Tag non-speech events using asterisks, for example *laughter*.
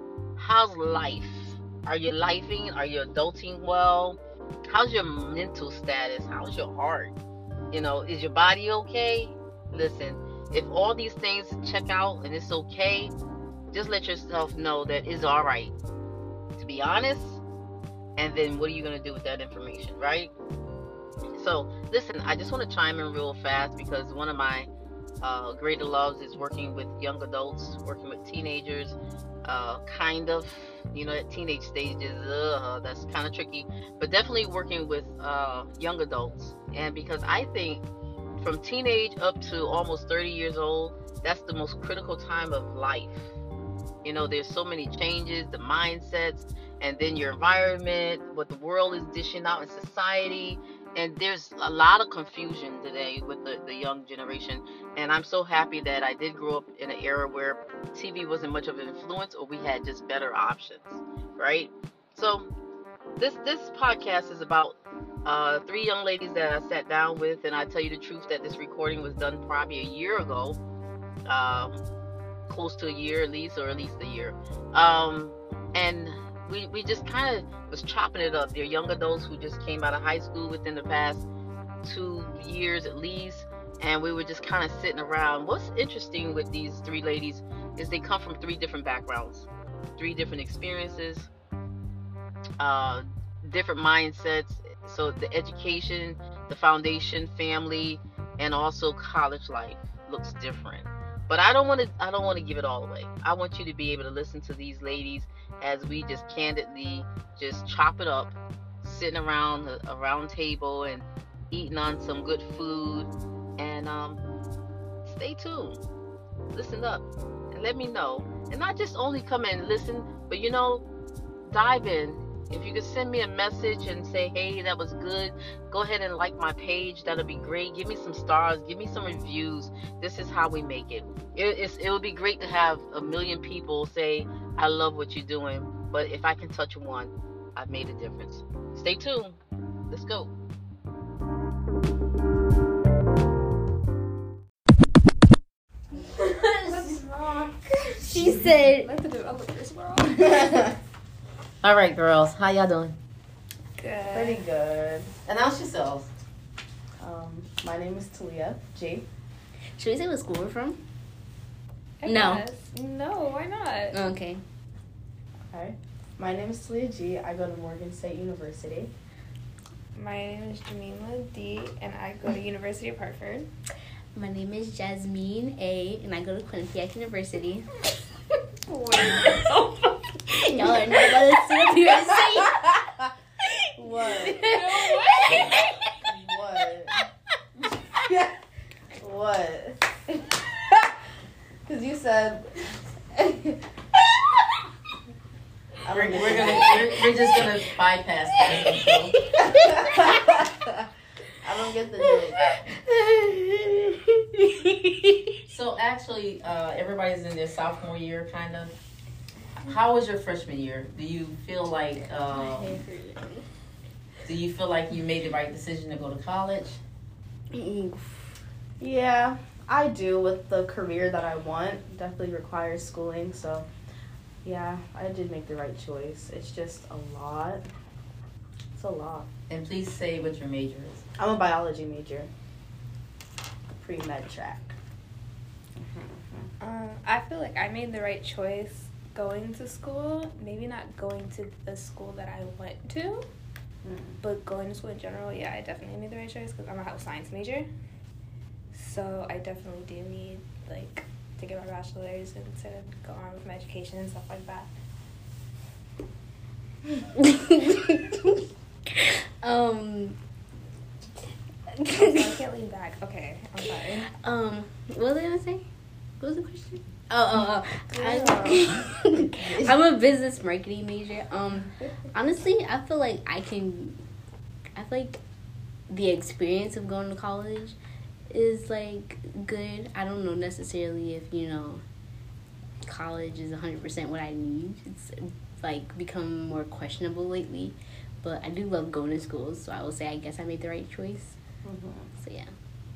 How's life? Are you lifing? Are you adulting well? How's your mental status? How's your heart? You know, is your body okay? Listen, if all these things check out and it's okay, just let yourself know that it's all right. To be honest, and then what are you going to do with that information, right? So, listen, I just want to chime in real fast because one of my uh, greater loves is working with young adults, working with teenagers, uh, kind of, you know, at teenage stages. Uh, that's kind of tricky, but definitely working with uh, young adults. And because I think from teenage up to almost 30 years old, that's the most critical time of life. You know, there's so many changes, the mindsets, and then your environment, what the world is dishing out in society. And there's a lot of confusion today with the, the young generation. And I'm so happy that I did grow up in an era where TV wasn't much of an influence or we had just better options, right? So this this podcast is about uh, three young ladies that I sat down with, and I tell you the truth that this recording was done probably a year ago, um, close to a year at least, or at least a year. Um, and we, we just kind of was chopping it up. They're young adults who just came out of high school within the past two years at least. And we were just kind of sitting around. What's interesting with these three ladies is they come from three different backgrounds, three different experiences, uh, different mindsets. So the education, the foundation, family, and also college life looks different. But I don't want to. I don't want to give it all away. I want you to be able to listen to these ladies as we just candidly just chop it up, sitting around a, round table and eating on some good food. And um, stay tuned. Listen up and let me know. And not just only come and listen, but you know, dive in if you could send me a message and say, hey, that was good, go ahead and like my page. That'll be great. Give me some stars. Give me some reviews. This is how we make it. it it would be great to have a million people say, I love what you're doing. But if I can touch one, I've made a difference. Stay tuned. Let's go. *laughs* she said. *laughs* Let the developers wrong. All right, girls. How y'all doing? Good. Pretty good. Announce yourselves. Um, my name is Talia G. Should we say what school we're from? I No. guess. No, why not? Okay. Hi. My name is Talia G. I go to Morgan State University. My name is Jamila D, and I go to University of Hartford. My name is Jasmine A, and I go to Quinnipiac University. Y'all are not about to sit up here and say What? what? what? Because you said. We're, we're gonna we're, we're just gonna bypass that. *laughs* I don't get the joke. *laughs* So actually, uh, everybody's in their sophomore year, kind of. How was your freshman year? Do you feel like um, do you feel like you made the right decision to go to college? Yeah, I do with the career that I want. Definitely requires schooling, so yeah, I did make the right choice. It's just a lot. It's a lot. And please say what your major is. I'm a biology major. Pre med track. Um, I feel like I made the right choice going to school. Maybe not going to the school that I went to, but going to school in general. Yeah, I definitely made the right choice because I'm a health science major. So I definitely do need like to get my bachelor's and to go on with my education and stuff like that. *laughs* *laughs* um. Sorry, I *laughs* can't lean back. Okay, I'm sorry. Um, what was I gonna say? What was the question? Oh, oh, oh. I, *laughs* I'm a business marketing major. Um, honestly, I feel like I can. I feel like the experience of going to college is like good. I don't know necessarily if you know college is 100% what I need. It's like become more questionable lately, but I do love going to school, so I will say I guess I made the right choice. Mhm. So yeah.